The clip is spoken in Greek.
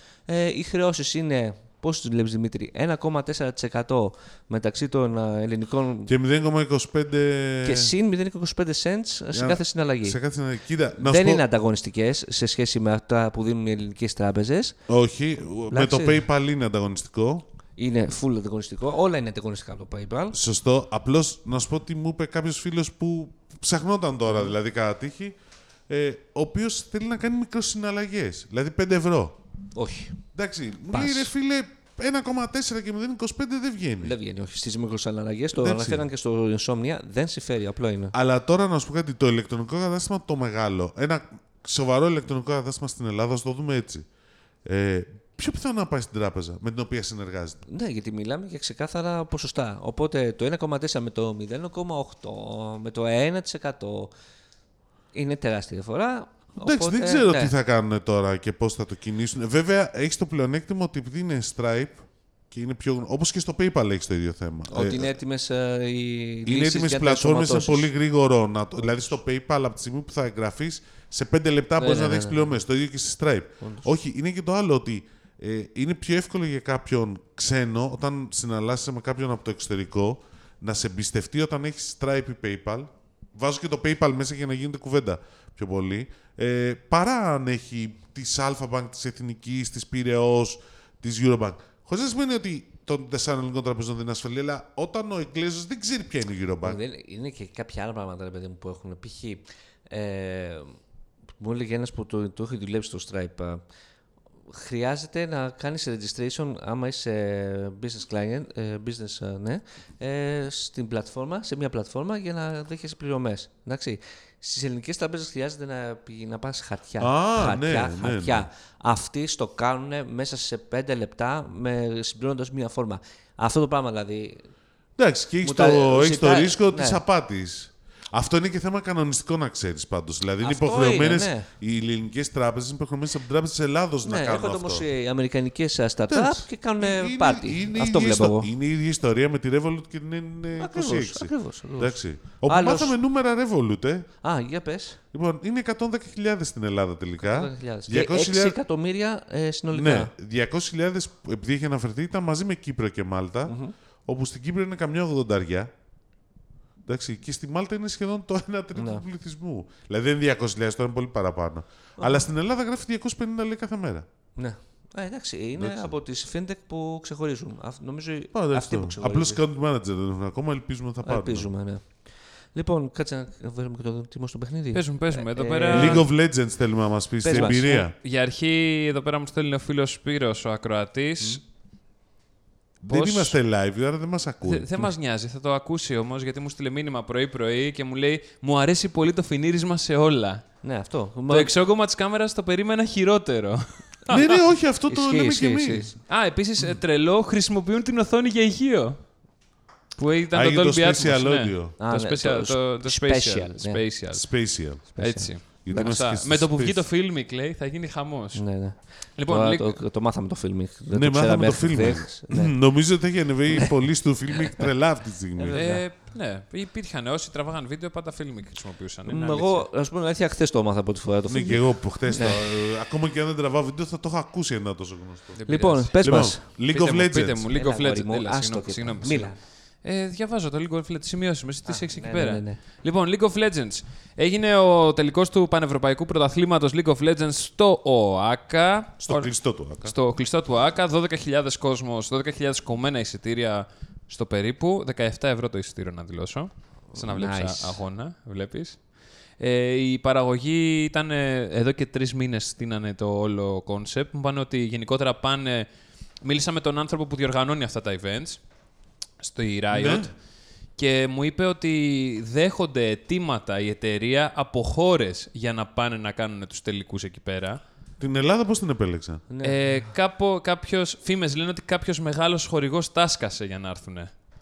Ε, οι χρεώσεις είναι, πώς τις βλέπεις Δημήτρη, 1,4% μεταξύ των ε, ελληνικών και, Και 0,25. συν 0,25 cents σε Για- κάθε συναλλαγή. Σε κάθε συναλλαγή. Κοίτα, να σου Δεν πω- είναι ανταγωνιστικές σε σχέση με αυτά που δίνουν οι ελληνικές τράπεζες. Όχι, με το Εντάξει. PayPal είναι ανταγωνιστικό. Είναι full ανταγωνιστικό. Όλα είναι ανταγωνιστικά από το PayPal. Σωστό. Απλώ να σου πω τι μου είπε κάποιο φίλο που ψαχνόταν τώρα, δηλαδή κατά τύχη, ε, ο οποίο θέλει να κάνει μικροσυναλλαγέ. Δηλαδή 5 ευρώ. Όχι. Εντάξει, μου Πας. λέει ρε φίλε, 1,4 και 0,25 δεν βγαίνει. Δεν βγαίνει. Όχι. Στι μικροαναλλαγέ το Εντάξει. αναφέραν και στο Insomnia. Δεν συμφέρει. Απλό είναι. Αλλά τώρα να σου πω κάτι, το ηλεκτρονικό κατάστημα το μεγάλο. Ένα σοβαρό ηλεκτρονικό κατάστημα στην Ελλάδα, α το δούμε έτσι. Ε, πιο πιθανό να πάει στην τράπεζα με την οποία συνεργάζεται. Ναι, γιατί μιλάμε για ξεκάθαρα ποσοστά. Οπότε το 1,4 με το 0,8 με το 1% είναι τεράστια διαφορά. Εντάξει, Οπότε, δεν ξέρω ναι. τι θα κάνουν τώρα και πώ θα το κινήσουν. Βέβαια, έχει το πλεονέκτημα ότι επειδή είναι Stripe και είναι πιο. Όπω και στο PayPal έχει το ίδιο θέμα. Ότι είναι ε, έτοιμε οι είναι λύσεις έτοιμε για να πλατφόρμε είναι ενσωματώσεις. πολύ γρήγορο. Να, το- δηλαδή στο PayPal από τη στιγμή που θα εγγραφεί, σε 5 λεπτά μπορεί ναι, να ναι, δέχει ναι. πληρωμέ. Το ίδιο και στη Stripe. Όχι, είναι και το άλλο ότι ε, είναι πιο εύκολο για κάποιον ξένο όταν συναλλάσσεσαι με κάποιον από το εξωτερικό να σε εμπιστευτεί όταν έχει Stripe ή PayPal. Βάζω και το PayPal μέσα για να γίνεται κουβέντα πιο πολύ. Ε, παρά αν έχει τη Alphabank, τη Εθνική, τη Πυραιό, τη Eurobank. Χωρί να σημαίνει ότι των τεσσάρων ελληνικών τραπεζών δεν είναι ασφαλή, αλλά όταν ο Εγγλέζο δεν ξέρει ποια είναι η Eurobank. Δεν- Είναι και κάποια άλλα πράγματα, ρε παιδί μου, που έχουν. Π.χ. Ε, μου έλεγε ένα που το, το έχει δουλέψει στο Stripe. α, Χρειάζεται να κάνει registration άμα είσαι business client, ε, business, ε, ναι, ε, στην πλατφόρμα, σε μια πλατφόρμα για να δέχεσαι πληρωμέ. Στι ελληνικέ τραπέζε χρειάζεται να, πη- να πα χαρτιά. Α, χαρτιά, ναι, ναι, χαρτιά. ναι. Αυτοί στο κάνουν μέσα σε 5 λεπτά με συμπληρώνοντα μια φόρμα. Αυτό το πράγμα δηλαδή Εντάξει, και έχει Μου το, τα- έχεις το ζητάει- ρίσκο ναι. της απάτης. Αυτό είναι και θέμα κανονιστικό να ξέρει πάντω. Δηλαδή είναι Αυτό υποχρεωμένε. είναι, ναι. Οι ελληνικέ τράπεζε είναι υποχρεωμένε από την Τράπεζα τη Ελλάδο να Ναι, κάνουν έρχονται όμω αυτό. οι αμερικανικέ startup Εντάξει. και κάνουν Είναι- πάρτι. είναι η Αυτό ίδια βλέπω ιστο- εγώ. Είναι η ίδια ιστορία με τη Revolut και την N26. Ακριβώς, ακριβώς, ακριβώς. Εντάξει. Όπου Άλλος- μάθαμε νούμερα Revolut, ε. Α, για πε. Λοιπόν, είναι 110.000 στην Ελλάδα τελικά. 200.000. Και 6 200.000 εκατομμύρια ε, συνολικά. ναι, 200.000 που- επειδή είχε αναφερθεί ήταν μαζί με Κύπρο και μαλτα όπου στην Κύπρο είναι καμιά ογδονταριά. Εντάξει, και στη Μάλτα είναι σχεδόν το 1 τρίτο Ναι. του πληθυσμού. Δηλαδή δεν είναι 200.000, τώρα είναι πολύ παραπάνω. Αλλά στην Ελλάδα γράφει 250 λέει κάθε μέρα. Ναι. Ε, εντάξει, είναι από τις fintech που ξεχωρίζουν. Αυ- νομίζω Πάντα αυτή που αυτό. ξεχωρίζει. Απλώ account manager δεν έχουν ακόμα, ελπίζουμε θα πάρουν. Ελπίζουμε, ναι. Λοιπόν, κάτσε να βρούμε και το τιμό στο παιχνίδι. Παίζουμε, παίζουμε. Εδώ ε, πέρα. League of Legends θέλουμε να μα πει Πες την μας, Ε, εμπειρία. Για αρχή, εδώ πέρα μου στέλνει ο φίλο Σπύρο ο ακροατή. Δεν Πώς- είμαστε live, άρα δεν μα ακούει. Δεν μα νοιάζει, θα το ακούσει όμω γιατί μου στείλε μήνυμα πρωί-πρωί και μου λέει Μου αρέσει πολύ το φινίρισμα σε όλα. Ναι, αυτό. Το εξόγκωμα τη κάμερα το περίμενα χειρότερο. ναι, ναι, όχι, αυτό το Ισχύει, λέμε ισχύει, και εμεί. ισχύει. Α, επίση τρελό, χρησιμοποιούν την οθόνη για ηχείο. Που Α, ήταν για το το Dolby Atmos. special ναι. audio. Α, Το ναι, special. το το- Το special, special. ναι. Special. Spatial. Έτσι. Γιατί Αυτά. είμαστε και στο Με το που βγει space. το film, Clay, θα γίνει χαμό. Ναι, ναι. Λοιπόν, Τώρα λίγο- το, το, μάθαμε το filming. Δεν Ναι, το ξέραμε μάθαμε το μέχρι film. χθες. Ναι. Νομίζω ότι έχει ανεβεί πολύ στο film τρελά αυτή τη στιγμή. Ε, ναι, υπήρχαν όσοι τραβάγαν βίντεο, πάντα filmic χρησιμοποιούσαν. είναι αλήθεια. Εγώ, α πούμε, αλήθεια, χθε το έμαθα πρώτη φορά το Ναι, film. και εγώ που χθε. Ακόμα και αν δεν τραβάω βίντεο, θα το είχα ακούσει ένα τόσο γνωστό. Δεν Λοιπόν, πειράζει. πε Λοιπόν, μα. League Πείτε of Legends. μου, Πείτε μου, League of Έλα, αγόρι Legends. μου, Έλα, άστο συγγνώμη, και συγγνώμη. μίλα. συγγνώμη. Ε, διαβάζω το League of Legends, σημειώσει με, τι έχει εκεί ναι, πέρα. ναι, ναι. Λοιπόν, League of Legends. Έγινε ο τελικό του Πανευρωπαϊκού Πρωταθλήματο League of Legends στο ΟΑΚΑ. Στο Ο- κλειστό του άκα. στο Λοιπόν, κλειστό του ΟΑΚΑ. 12.000 κόσμο, 12.000 κομμένα εισιτήρια στο περίπου. 17 ευρώ το εισιτήριο να δηλώσω. Σαν να βλέπει Nice. αγώνα, βλέπει. Ε, η παραγωγή ήταν ε, εδώ και τρει μήνε στείνανε το όλο κόνσεπτ. Μου είπαν ότι γενικότερα πάνε. Μίλησα με τον άνθρωπο που διοργανώνει αυτά τα events στη Riot Ναι. και μου είπε ότι δέχονται αιτήματα η εταιρεία από χώρε για να πάνε να κάνουν του τελικού εκεί πέρα. Την Ελλάδα πώ την επέλεξαν. Ναι. Ε, κάπο, κάποιος, φήμες λένε ότι κάποιος μεγάλος χορηγός τάσκασε για να έρθουν.